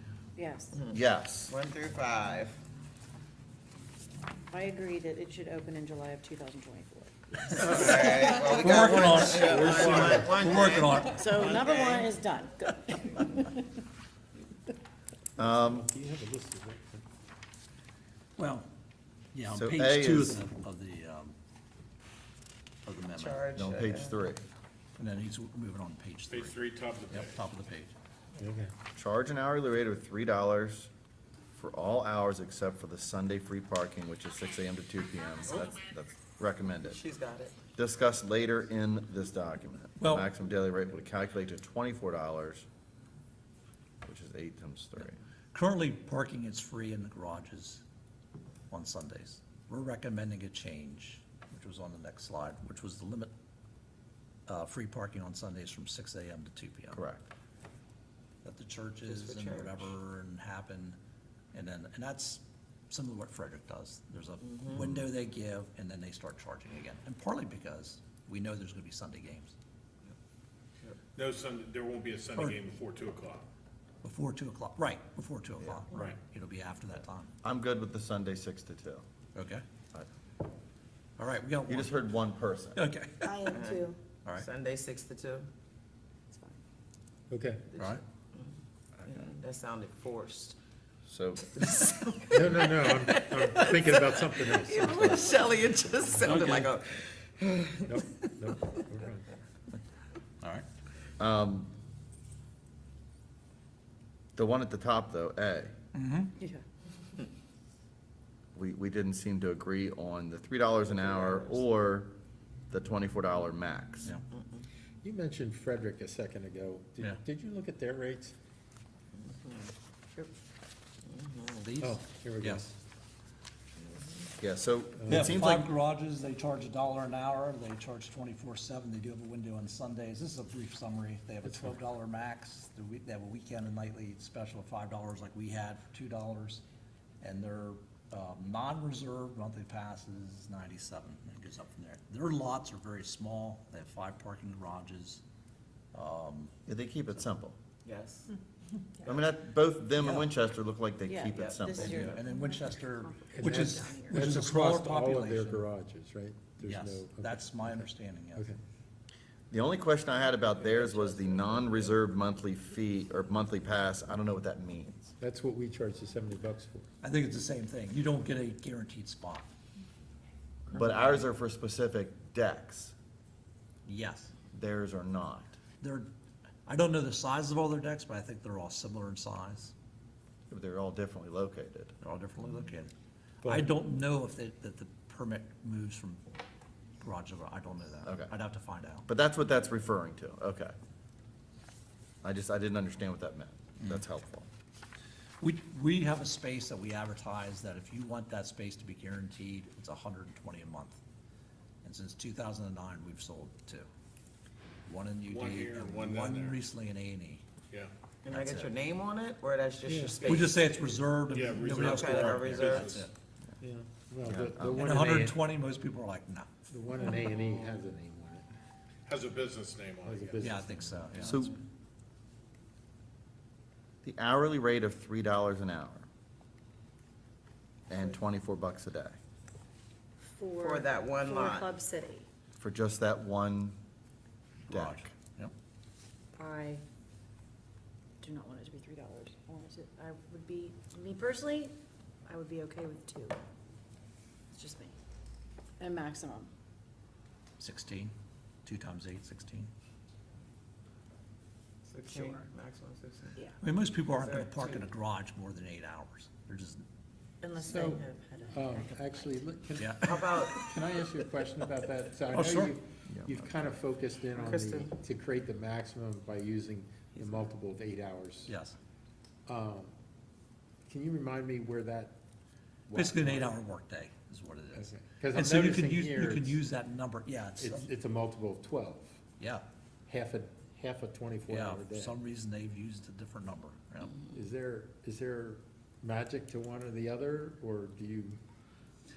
Yes, Yes. One through five. I agree that it should open in July of two thousand twenty-four. We're We're working on it. We're seeing- We're working on it. So number Okay. one is done. Good. Do you have a list of that? Well, yeah, on So A page two is- of the, of the, um, of the memo. Charge. No, uh, page three. And then he's moving on to page three. Page three, top of the page. Yep, top of the page. Okay. Charge an hourly rate of three dollars for all hours except for the Sunday free parking, which is six AM to two PM. That's, that's recommended. She's got it. Discussed later in this document. Well- Maximum daily rate will calculate to twenty-four dollars, which is eight times three. Currently, parking is free in the garages on Sundays. We're recommending a change, which was on the next slide, which was the limit, uh, free parking on Sundays from six AM to two PM. Correct. That the churches Just for and church. whatever and happen, and then, and that's similar to what Frederick does. There's Mm-hmm. a window they give, and then they start charging again, and partly because we know there's gonna be Sunday games. No Sunday, there won't be a Sunday game before two o'clock. Before two o'clock, right, before two o'clock. Right. It'll be after that time, I'm good with the Sunday six to two. okay? I- All right, we got You one, just heard one person. okay, I am too. all right, Sunday, six to two. It's fine. Okay. all right. Mm, That sounded forced. So No, no, no, I'm, I'm thinking about something else. Shelley, it just sounded like a. Nope, nope, we're fine. All right. the one at the top though, A, Yeah. we, we didn't seem to agree on the three dollars an hour or the twenty-four dollar max. Yeah. You mentioned Frederick a second ago. Did- Yeah. Did you look at their rates? These? Oh, here we go. Yes. Yeah, so They it have seems like, five garages, they charge a dollar an hour, they charge twenty-four seven, they do have a window on Sundays, this is a brief summary. They have a twelve dollar max, The week- they have a weekend and nightly special of five dollars like we had for two dollars. And their, um, non-reserved monthly pass is ninety-seven, and it goes up from there. Their lots are very small, they have five parking garages. yeah, they keep it simple. Yes. I mean, that, both them and Yeah. Winchester look like they Yeah, keep yeah. it simple. This is your- And then Winchester, And which that's- is, which is a smaller That's across all of their population. garages, right? There's no- Yes, okay. that's my understanding, yes. Okay. The only question I had about theirs was the non-reserved monthly fee or monthly pass. I don't know what that means. That's what we charge the seventy bucks for. I think it's the same thing, you don't get a guaranteed spot. But ours are for specific decks. Yes. Theirs are not. They're, I don't know the size of all their decks, but I think they're all similar in size. They're all differently located. They're all differently located. I But- don't know if that, that the permit moves from garage to garage. I don't know that. Okay. I'd have to find out. But that's what that's referring to. Okay. I just, I didn't understand what that meant. Mm. That's helpful. We, we have a space that we advertise that if you want that space to be guaranteed, it's hundred and twenty a month. And since two thousand and nine, we've sold two. One in UD One here and one and down one there. recently in A and E. Yeah. Can I That's get it. your name on it, or that's just your space? We just say it's reserved Yeah, and nobody else reserved. can park Okay, there. reserved. That's it. Yeah. Well, the, the And one in hundred and A, twenty, most people are like, no. the one in A and E has a name on it. Has a business name on Has a it. yeah. business Yeah, I think so, yeah. So the hourly rate of three dollars an hour and twenty-four bucks a day For that one lot. For Club City, for just that one Garage. deck. Yep. I do not want it to be three dollars. I want it to, I would be, me personally, I would be okay with two. It's just me. And maximum. 16, 2 times 8, 16. Sixteen, Sure. maximum sixteen. Yeah. I mean, most people aren't going Is to that park in a two? garage more than eight hours. They're just, Unless they So, have Um, actually, look, can, yeah. How about, Can I ask you a question about that? So I Oh, know sure. you- You've kind of focused in on the, Kristen. to create the maximum by using the multiple of eight hours. Yes. Um, Can you remind me where that? was? Basically, an eight-hour workday is what it is. Okay. 'Cause I'm And so you can noticing use, here you can it's- use that number, yeah, it's, It's, it's a multiple of twelve, yeah, half a, half a twenty-four yeah. hour For day. some reason, they've used a different number, yeah. Is there, is there magic to one or the other, or do you?